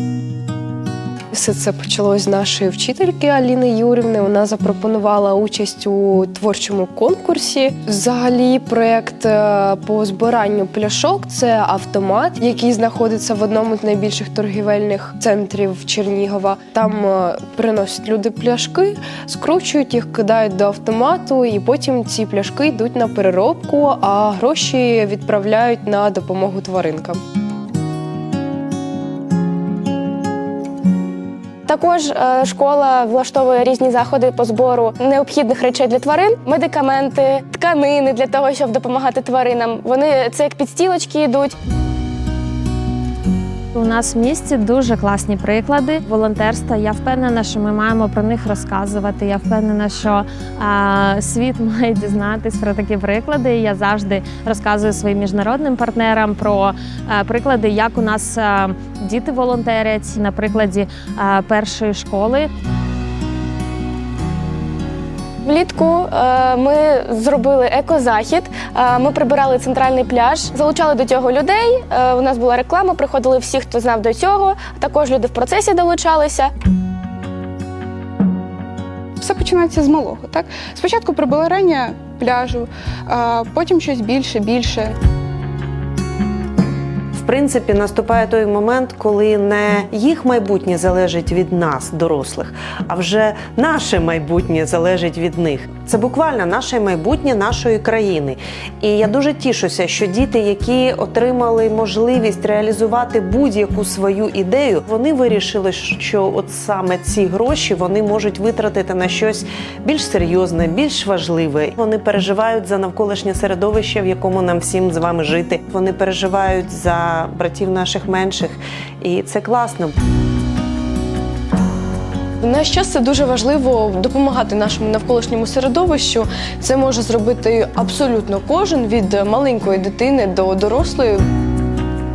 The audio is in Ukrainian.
Все це почалось з нашої вчительки Аліни Юрівни. Вона запропонувала участь у творчому конкурсі. Взагалі, проєкт е, по збиранню пляшок це автомат, який знаходиться в одному з найбільших торгівельних центрів Чернігова. Там е, приносять люди пляшки, скручують їх, кидають до автомату, і потім ці пляшки йдуть на переробку, а гроші відправляють на допомогу тваринкам. Також е, школа влаштовує різні заходи по збору необхідних речей для тварин, медикаменти, тканини для того, щоб допомагати тваринам. Вони це як підстілочки йдуть. У нас в місті дуже класні приклади волонтерства. Я впевнена, що ми маємо про них розказувати. Я впевнена, що а, світ має дізнатись про такі приклади. Я завжди розказую своїм міжнародним партнерам про а, приклади, як у нас а, діти волонтерять на прикладі а, першої школи. Влітку е, ми зробили екозахід. Е, Ми прибирали центральний пляж, залучали до цього людей. Е, У нас була реклама, приходили всі, хто знав до цього. Також люди в процесі долучалися. Все починається з малого. Так? Спочатку прибирання пляжу, потім щось більше, більше. В принципі, наступає той момент, коли не їх майбутнє залежить від нас, дорослих, а вже наше майбутнє залежить від них. Це буквально наше майбутнє нашої країни. І я дуже тішуся, що діти, які отримали можливість реалізувати будь-яку свою ідею, вони вирішили, що от саме ці гроші вони можуть витратити на щось більш серйозне, більш важливе. Вони переживають за навколишнє середовище, в якому нам всім з вами жити. Вони переживають за братів наших менших, і це класно. Наш час це дуже важливо допомагати нашому навколишньому середовищу. Це може зробити абсолютно кожен від маленької дитини до дорослої.